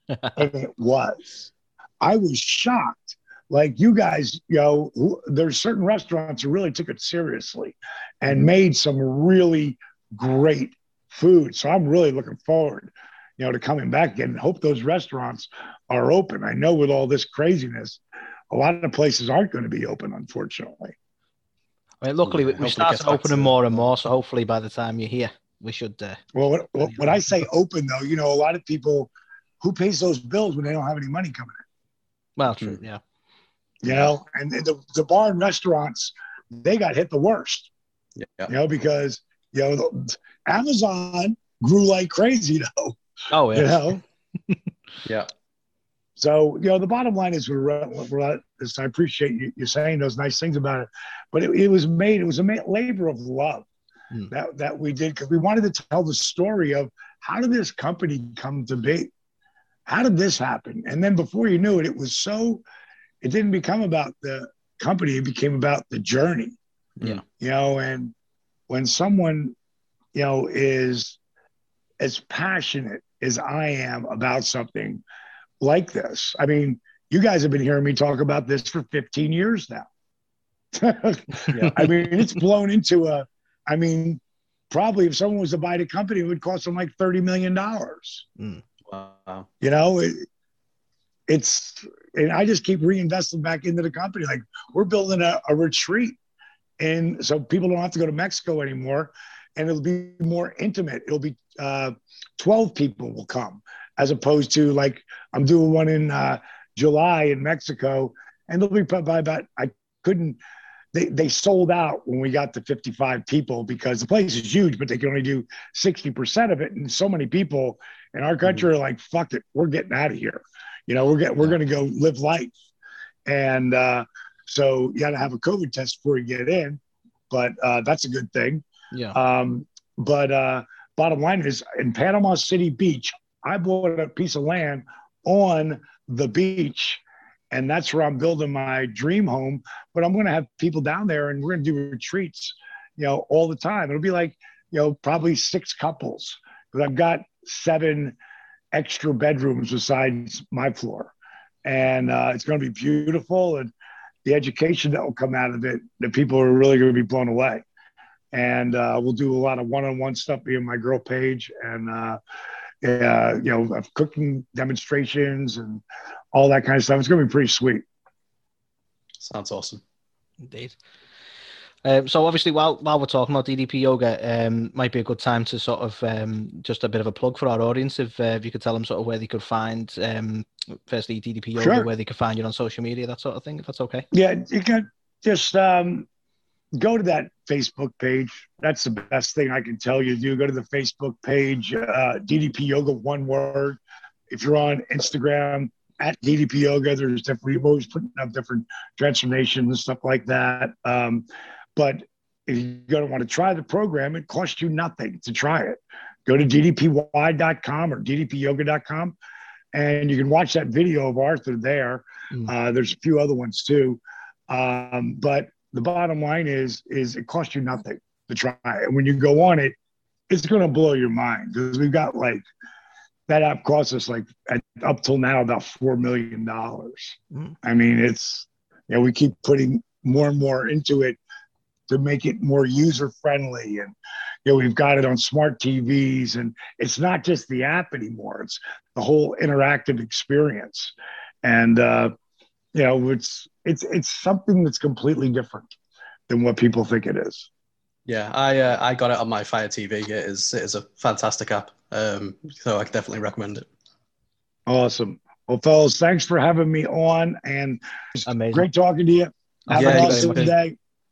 and it was. I was shocked like you guys, you know, there's certain restaurants who really took it seriously and mm-hmm. made some really great food. So I'm really looking forward, you know, to coming back again and hope those restaurants are open. I know with all this craziness, a lot of places aren't going to be open, unfortunately. I mean, luckily, we, we started opening more and more. So hopefully, by the time you're here, we should. Uh, well, when, when I say open, though, you know, a lot of people who pays those bills when they don't have any money coming in. Well, true, yeah you know, and the, the bar and restaurants, they got hit the worst, yeah. you know, because, you know, Amazon grew like crazy though. Oh, yeah. You know? yeah. So, you know, the bottom line is we're, we're I appreciate you, you saying those nice things about it, but it, it was made, it was a labor of love hmm. that, that we did because we wanted to tell the story of how did this company come to be? How did this happen? And then before you knew it, it was so it didn't become about the company, it became about the journey. Yeah. You know, and when someone, you know, is as passionate as I am about something like this, I mean, you guys have been hearing me talk about this for 15 years now. yeah. I mean, it's blown into a, I mean, probably if someone was to buy the company, it would cost them like $30 million. Mm. Wow. You know, it, it's and I just keep reinvesting back into the company. Like we're building a, a retreat, and so people don't have to go to Mexico anymore, and it'll be more intimate. It'll be uh, twelve people will come as opposed to like I'm doing one in uh, July in Mexico, and they'll be by about I couldn't. they, they sold out when we got to 55 people because the place is huge, but they can only do 60% of it. And so many people in our country mm-hmm. are like, fuck it, we're getting out of here. You know, we're getting, we're going to go live life. And uh, so you got to have a COVID test before you get in, but uh, that's a good thing. Yeah. Um, but uh, bottom line is in Panama City Beach, I bought a piece of land on the beach and that's where I'm building my dream home. But I'm going to have people down there, and we're going to do retreats, you know, all the time. It'll be like, you know, probably six couples because I've got seven extra bedrooms besides my floor, and uh, it's going to be beautiful. And the education that will come out of it, the people are really going to be blown away. And uh, we'll do a lot of one-on-one stuff, me and my girl Payge, and uh, uh, you know, cooking demonstrations and all that kind of stuff. It's going to be pretty sweet. Sounds awesome. Indeed. Um, so obviously, while while we're talking about DDP yoga, um, might be a good time to sort of um, just a bit of a plug for our audience. If uh, if you could tell them sort of where they could find, um, firstly DDP yoga, sure. where they could find you on social media, that sort of thing. If that's okay. Yeah, you can just um, go to that Facebook page. That's the best thing I can tell you to do. Go to the Facebook page, uh, DDP Yoga, one word. If you're on Instagram, at DDP Yoga, there's different, we're always putting up different transformations and stuff like that. Um, but if you're going to want to try the program, it costs you nothing to try it. Go to ddpy.com or ddpyoga.com and you can watch that video of Arthur there. Mm. Uh, there's a few other ones too. Um, but the bottom line is is it costs you nothing to try and when you go on it it's going to blow your mind because we've got like that app costs us like up till now about four million dollars. Mm. i mean it's you know we keep putting more and more into it to make it more user friendly and you know we've got it on smart tvs and it's not just the app anymore it's the whole interactive experience. And uh you know it's it's it's something that's completely different than what people think it is. Yeah, I uh, I got it on my Fire TV. It is it is a fantastic app. Um, so I definitely recommend it. Awesome. Well, fellas, thanks for having me on, and Amazing. great talking to you. Have yeah, an awesome day.